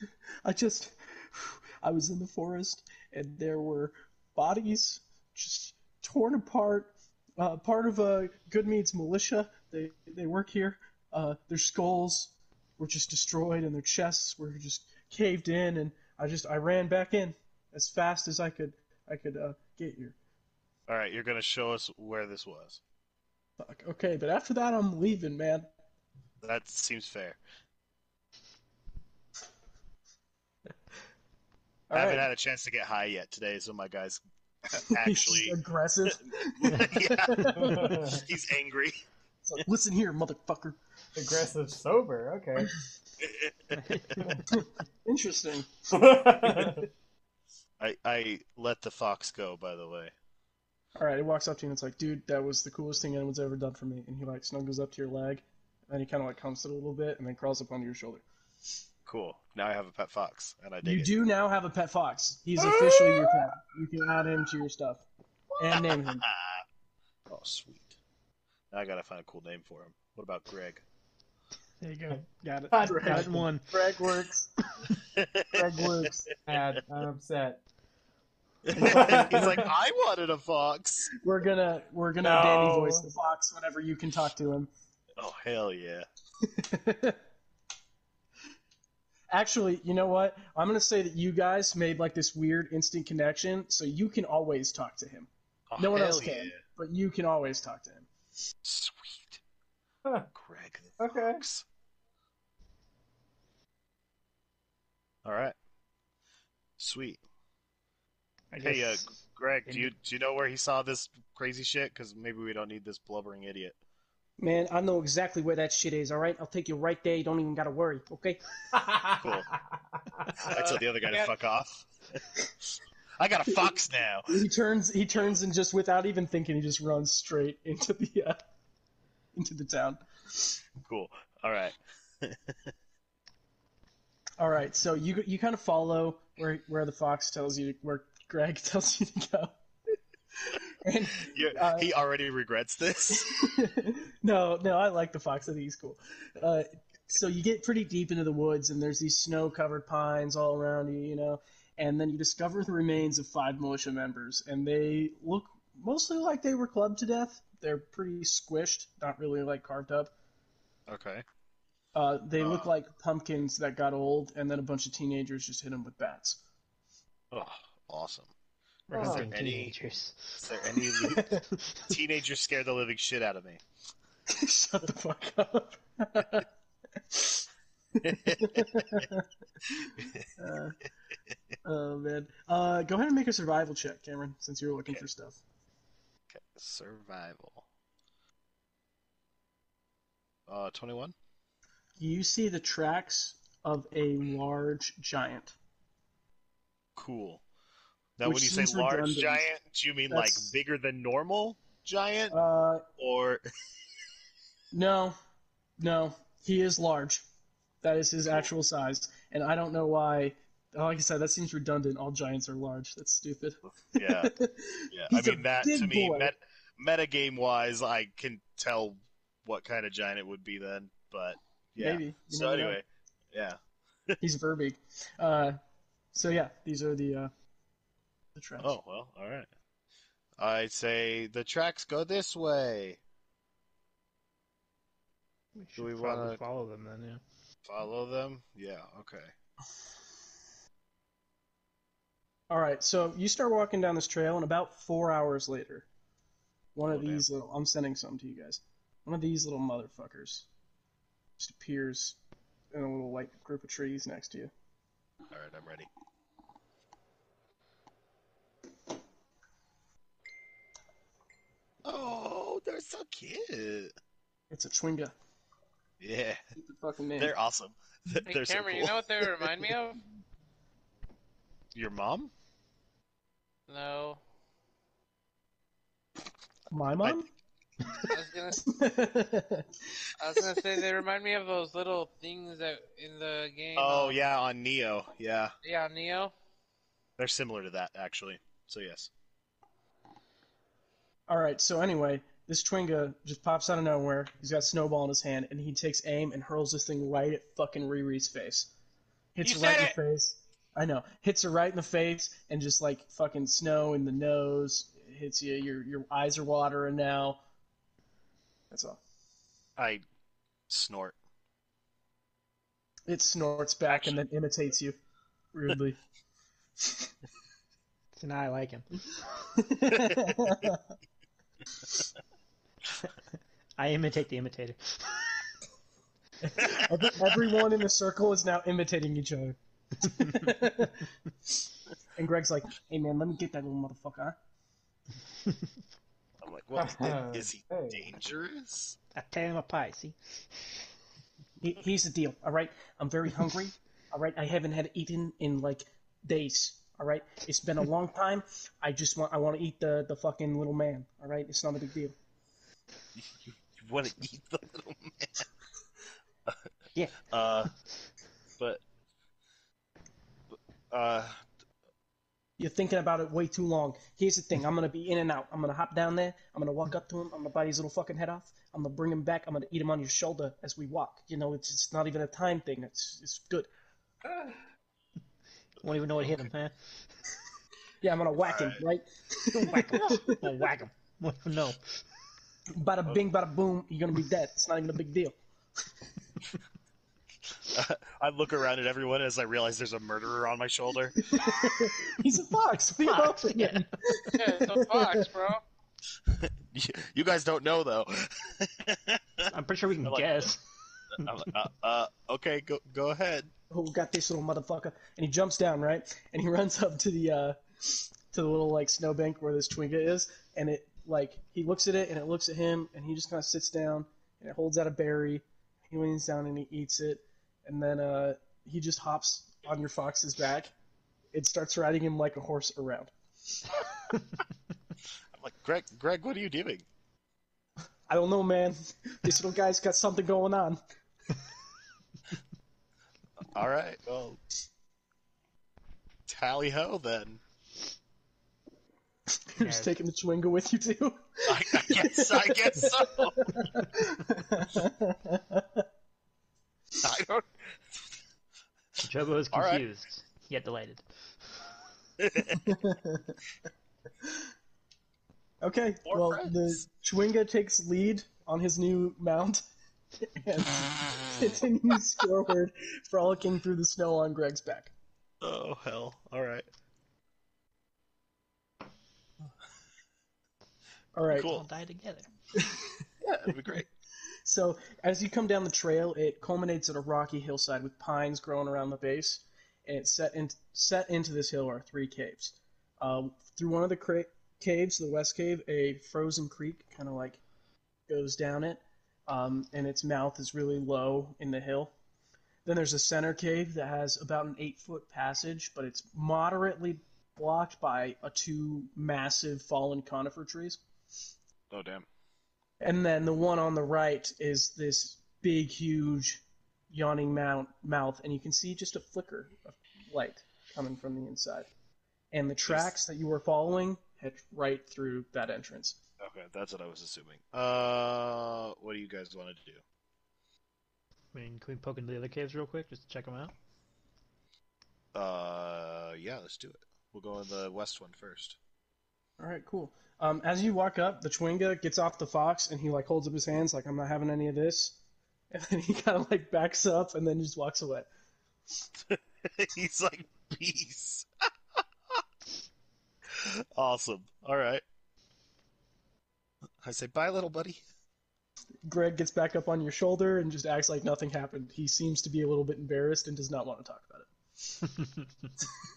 I just. I was in the forest and there were bodies just torn apart. Uh, part of uh, Goodmead's militia, they, they work here. Uh, their skulls were just destroyed and their chests were just caved in. And I just. I ran back in as fast as I could. I could uh, get here. All right, you're gonna show us where this was. Fuck. Okay, but after that, I'm leaving, man. That seems fair. All I haven't right. had a chance to get high yet today, so my guy's actually aggressive. Yeah. he's angry. It's like, Listen here, motherfucker. Aggressive sober, okay. Interesting. I I let the fox go. By the way, All right, he walks up to you and it's like, dude, that was the coolest thing anyone's ever done for me. And he like snuggles up to your leg, and then he kind of like humps it a little bit, and then crawls up onto your shoulder. cool. Now I have a pet fox, and I dig You it. do now have a pet fox. He's officially your pet. You can add him to your stuff and name him. Oh, sweet. Now I gotta find a cool name for him. What about Greg? there you go. Got it. God, Got it in one. Greg works. Greg works. Mad. I'm upset. he's like, I wanted a fox. We're gonna we're gonna No. Danny voice the fox whenever you can talk to him. Oh hell yeah! Actually, you know what? I'm gonna say that you guys made like this weird instant connection, so you can always talk to him. Oh, No one hell else yeah. can, but you can always talk to him. Sweet. Huh. Greg. Okay. Fox. All right. Sweet. I Hey, uh, guess- Greg, do Indi- you do you know where he saw this crazy shit? Because maybe we don't need this blubbering idiot. Man, I know exactly where that shit is. All right, I'll take you right there. You don't even gotta worry. Okay. Cool. I Uh, told the other guy to yeah. fuck off. I got a fox now. He turns. He turns and just without even thinking, he just runs straight into the uh, into the town. Cool. All right. All right, so you you kind of follow where where the fox tells you to, where Greg tells you to go. and You, Uh, he already regrets this. no, no, I like the fox. I think he's cool. Uh, so you get pretty deep into the woods, and there's these snow-covered pines all around you, you know. And then you discover the remains of five militia members, and they look mostly like they were clubbed to death. They're pretty squished, not really like carved up. Okay. Uh, they look Ah. like pumpkins that got old, and then a bunch of teenagers just hit them with bats. Oh, awesome. Rousing any- teenagers. Is there any teenagers scare the living shit out of me? Shut the fuck up. Uh, oh man. Uh, go ahead and make a survival check, Cameron, since you're looking Okay. for stuff. Okay, survival. Uh, twenty-one. You see the tracks of a large giant. Cool. Now, Which when you say seems large redundant. giant, do you mean That's- like bigger than normal giant, Uh, or no, no, he is large. That is his actual size, and I don't know why. Oh, Like I said, that seems redundant. All giants are large. That's stupid. yeah, yeah? I He's a mean that big to me, boy. met, meta game wise, I can tell what kind of giant it would be then. But yeah. Maybe. You So never know. anyway, yeah. he's Verbig. Uh, so yeah, these are the uh, the tracks. Oh well, all right. I'd say the tracks go this way. We should we probably wanna- follow them then? Yeah. Follow them. Yeah. Okay. All right, so you start walking down this trail, and about four hours later, one of Oh, damn. these little, I'm sending some to you guys. One of these little motherfuckers just appears in a little like group of trees next to you. All right. I'm ready. Oh, they're so cute. It's a Twinga. Yeah, Get the fucking name. they're awesome. Hey, They're so Cameron, cool. you know what they remind me of? Your mom? No. My mom? I was gonna, I was gonna say they remind me of those little things that in the game. Oh uh, yeah, on Neo. Yeah, yeah, Neo. they're similar to that actually. So yes. All right, so anyway, this Twinga just pops out of nowhere. He's got a snowball in his hand, and he takes aim and hurls this thing right at fucking Riri's face. Hits You her right said in the face. I know. Hits her right in the face, and just like fucking snow in the nose hits you. Your your eyes are watering now. That's all. I snort. It snorts back and then imitates you rudely. So now I like him. I imitate the imitator. Every- Everyone in the circle is now imitating each other. and Greg's like, "Hey man, let me get that little motherfucker." huh?" I'm like, what? Is he Hey. dangerous? I tear him apart. See, He- Here's the deal, all right? I'm very hungry, all right? I haven't had eaten in like days, all right? It's been a long time. I just want I want to eat the the fucking little man, all right? It's not a big deal. You want to eat the little man? Yeah. Uh, but, but, uh, You're thinking about it way too long. Here's the thing: I'm gonna be in and out. I'm gonna hop down there. I'm gonna walk up to him. I'm gonna bite his little fucking head off. I'm gonna bring him back. I'm gonna eat him on your shoulder as we walk. You know, it's it's not even a time thing. It's it's good. won't even know what hit him, huh? Yeah, I'm gonna whack him, right? whack him. Well, whack him. Won't even know. Bada bing, bada boom. You're gonna be dead. It's not even a big deal. I look around at everyone as I realize there's a murderer on my shoulder. He's a fox. What do you Fox, want? yeah. Yeah, it's a fox, bro. You guys don't know though. I'm pretty sure we can I like guess. I'm like, uh, uh, okay, go go ahead. who Oh, got this little motherfucker and he jumps down right and he runs up to the uh to the little like snowbank where this twinga is and it like he looks at it and it looks at him and he just kind of sits down and it holds out a berry he leans down and he eats it and then uh he just hops on your fox's back it starts riding him like a horse around I'm like Greg. Greg, what are you doing? i don't know man this little guy's got something going on All right. Well, tally ho then. you're just Yeah. taking the twinga with you too I, I guess. I guess so. I don't. Jobo was All right. confused, yet delighted. Okay, More well, friends. the Chewinga takes lead on his new mount and continues forward, frolicking through the snow on Greg's back. Oh hell! All right. All right, We'll Cool. die together. Yeah, that'd be great. so as you come down the trail, it culminates at a rocky hillside with pines growing around the base, and it's set, in, set into this hill are three caves. Um, through one of the cra- caves, the west cave, a frozen creek kind of like goes down it, um, and its mouth is really low in the hill. Then there's a center cave that has about an eight foot passage, but it's moderately blocked by a two massive fallen conifer trees. Oh damn. And then the one on the right is this big, huge, yawning mount, mouth, and you can see just a flicker of light coming from the inside. And the tracks that you were following head right through that entrance. Okay, that's what I was assuming. Uh, what do you guys want to do? I mean, can we poke into the other caves real quick just to check them out? Uh, yeah, let's do it. We'll go in the west one first. All right, cool. Um, as you walk up, the Chwinga gets off the fox, and he like holds up his hands, like I'm not having any of this. And then he kind of like backs up, and then just walks away. He's like, peace. awesome. All right. I say, bye, little buddy. Greg gets back up on your shoulder and just acts like nothing happened. He seems to be a little bit embarrassed and does not want to talk about it.